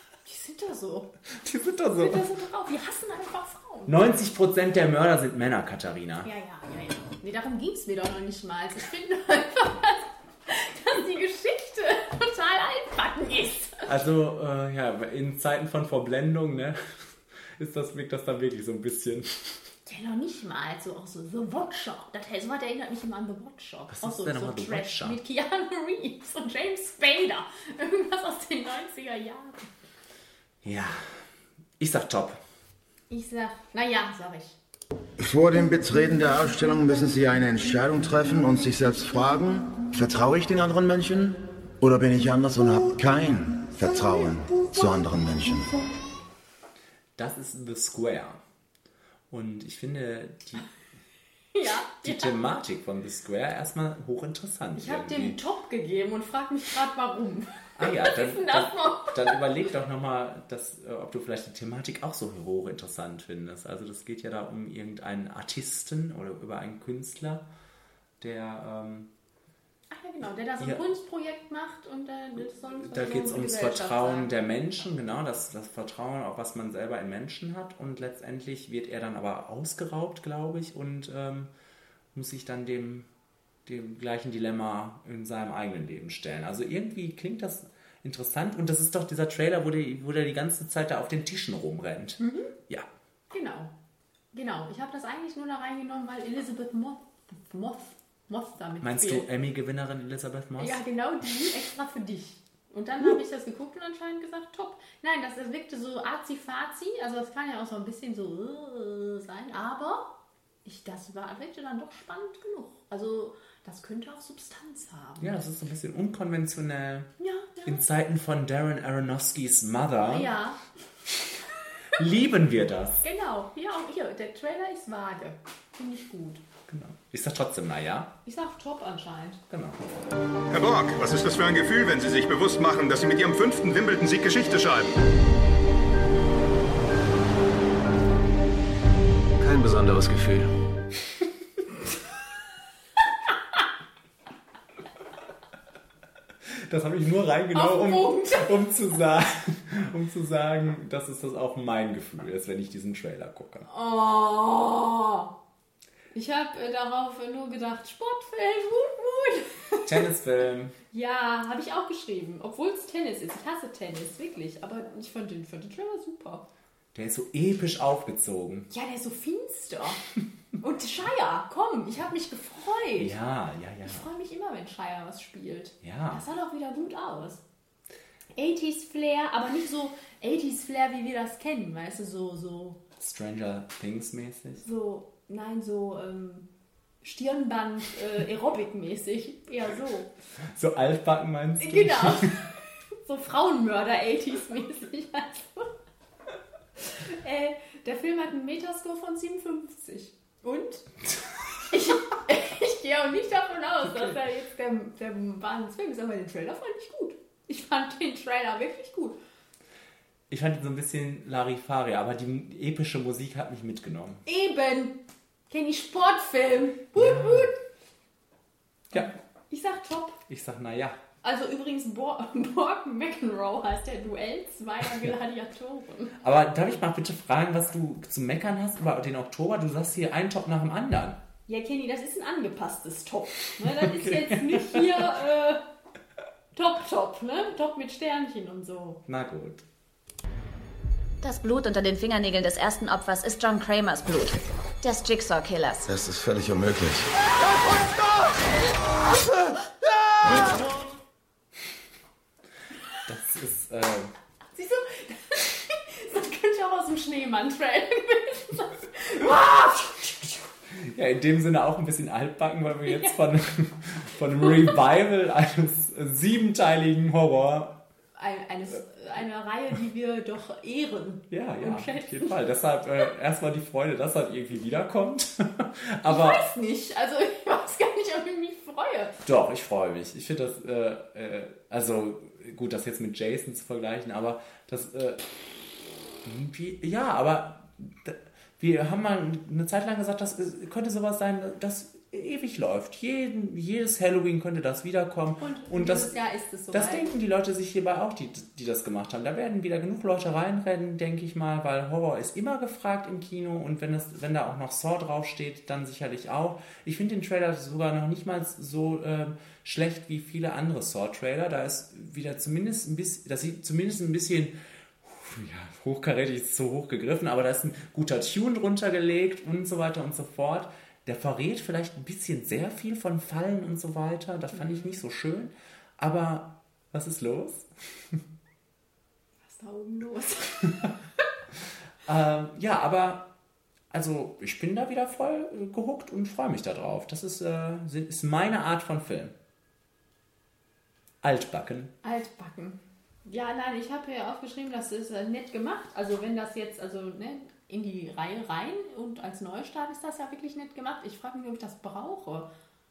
Die sind da so. Die sind da Die so. sind da so drauf. Die hassen einfach Frauen. 90% der Mörder sind Männer, Katharina. Ja, ja, ja, ja. Nee, darum ging es mir doch noch nicht mal. Ich finde einfach, dass, die Geschichte total altbacken ist. Also, äh, ja, in Zeiten von Verblendung, ne, ist das, wirkt das dann wirklich so ein bisschen. Ja, noch nicht mal. So auch so The Watcher. Das heißt, sowas erinnert mich immer an The Watcher. Was auch ist so, denn so The Trash Watcher? Mit Keanu Reeves und James Spader. Irgendwas aus den 90er Jahren. Ja, ich sag top. Ich sag, naja, sag ich. Vor dem Betreten der Ausstellung müssen Sie eine Entscheidung treffen und sich selbst fragen, vertraue ich den anderen Menschen oder bin ich anders und habe kein Vertrauen zu anderen Menschen? Das ist The Square. Und ich finde die, Ja, die ja. Thematik von The Square erstmal hochinteressant. Ich habe den Top gegeben und frag mich gerade, warum. Ah ja, dann, dann, dann überleg doch nochmal, ob du vielleicht die Thematik auch so hochinteressant findest. Also das geht ja da um irgendeinen Artisten oder über einen Künstler, der ähm, Ach ja, genau, der da so ein Ja. Kunstprojekt macht und äh, das soll Da so geht es ums Vertrauen sein. der Menschen, genau, das, das Vertrauen, auch was man selber in Menschen hat. Und letztendlich wird er dann aber ausgeraubt, glaube ich, und ähm, muss sich dann dem, dem gleichen Dilemma in seinem eigenen Leben stellen. Also irgendwie klingt das interessant. Und das ist doch dieser Trailer, wo, die, wo der die ganze Zeit da auf den Tischen rumrennt. Mhm. Ja. Genau. Genau. Ich habe das eigentlich nur da reingenommen, weil Elizabeth Moss, Moss, Moss damit Meinst spielt. du Emmy-Gewinnerin Elisabeth Moss? Ja, genau die, extra für dich. Und dann habe ich das geguckt und anscheinend gesagt, top. Nein, das, das wirkte so azi-fazi, also das kann ja auch so ein bisschen so äh, sein, aber ich, das war, wirkte dann doch spannend genug. Also das könnte auch Substanz haben. Ja, das ist so ein bisschen unkonventionell. Ja, ja. In Zeiten von Darren Aronofskys Mother Ja, lieben wir das. genau. Hier, auch hier, der Trailer ist vage. Finde ich gut. Genau. Ich sag trotzdem, naja. Ich sag top anscheinend. Genau. Herr Borg, was ist das für ein Gefühl, wenn Sie sich bewusst machen, dass Sie mit Ihrem fünften Wimbledon-Sieg Geschichte schreiben? Kein besonderes Gefühl. Das habe ich nur reingenommen, um, um, zu sagen, um zu sagen, dass es das auch mein Gefühl ist, wenn ich diesen Trailer gucke. Oh. Ich habe äh, darauf nur gedacht, Sportfeld, Wut, Wut. Tennisfilm. Ja, habe ich auch geschrieben. Obwohl es Tennis ist. Ich hasse Tennis, wirklich. Aber ich fand den, fand den Trailer super. Der ist so episch aufgezogen. Ja, der ist so finster. Und Shire, komm, ich habe mich gefreut. Ja, ja, ja. Ich freue mich immer, wenn Shire was spielt. Ja. Das sah doch wieder gut aus. 80s Flair, aber nicht so 80s Flair, wie wir das kennen, weißt du, so, so, Stranger Things mäßig. so, nein, so ähm, Stirnband äh, Aerobic-mäßig, eher so. So altbacken meinst du? Genau. so Frauenmörder 80s-mäßig. Also. äh, der Film hat einen Metascore von 57. Und ich, ich gehe auch nicht davon aus, dass er jetzt der, der Wahnsinnsfilm ist, aber den Trailer fand ich gut. Ich fand den Trailer wirklich gut. Ich fand ihn so ein bisschen Larifari, aber die epische Musik hat mich mitgenommen. Eben. Kenny Sportfilm. Hut, hut. Ja, Ich sag top. ich sag, naja. Also übrigens, Bor Borg McEnroe heißt der Duell zweier Gladiatoren. Aber darf ich mal bitte fragen, was du zu meckern hast über den Oktober? Du sagst hier einen Top nach dem anderen. Ja, Kenny, das ist ein angepasstes Top. Ne? Das ist jetzt nicht hier äh, Top, Top, ne? Top mit Sternchen und so. Na gut. Das Blut unter den Fingernägeln des ersten Opfers ist John Kramers Blut, des Jigsaw-Killers. Das ist völlig unmöglich. Das ist, äh, Siehst du, das könnte auch aus dem gewesen sein. ja, in dem Sinne auch ein bisschen altbacken, weil wir jetzt von, von einem Revival eines siebenteiligen Horror Ein, eines, eine Reihe, die wir doch ehren. Ja, ja, und auf schätzen. jeden Fall. Deshalb äh, erstmal die Freude, dass das irgendwie wiederkommt. Aber Ich weiß nicht. Also ich weiß gar nicht, ob ich mich freue. doch, ich freue mich. Ich finde das, äh, äh, also gut, das jetzt mit Jason zu vergleichen, aber das, äh, irgendwie, ja, aber wir haben mal eine Zeit lang gesagt, das könnte sowas sein, das ewig läuft. Jeden, jedes Halloween könnte das wiederkommen. Und, das, dieses Jahr ist es das soweit. denken die Leute sich hierbei auch, die, die das gemacht haben. Da werden wieder genug Leute reinrennen, denke ich mal, weil Horror ist immer gefragt im Kino und wenn, das, wenn da auch noch Saw draufsteht, dann sicherlich auch. Ich finde den Trailer sogar noch nicht mal so ähm, schlecht wie viele andere Saw-Trailer. Da ist wieder zumindest ein bisschen, das sieht zumindest ein bisschen ja, hochkarätig ist zu hoch gegriffen, aber da ist ein guter Tune drunter gelegt und so weiter und so fort. Der verrät vielleicht ein bisschen sehr viel von Fallen und so weiter. Das fand ich nicht so schön. Aber was ist los? Was ist da oben los? Ähm, ja, aber also ich bin da wieder voll äh, gehuckt und freue mich darauf. Das ist, äh, ist meine Art von Film. Altbacken. Altbacken. Ja, nein, ich habe hier aufgeschrieben, das ist äh, nett gemacht. Also wenn das jetzt also ne, in die Reihe rein und als Neustart ist das ja wirklich nett gemacht. Ich frage mich, ob ich das brauche.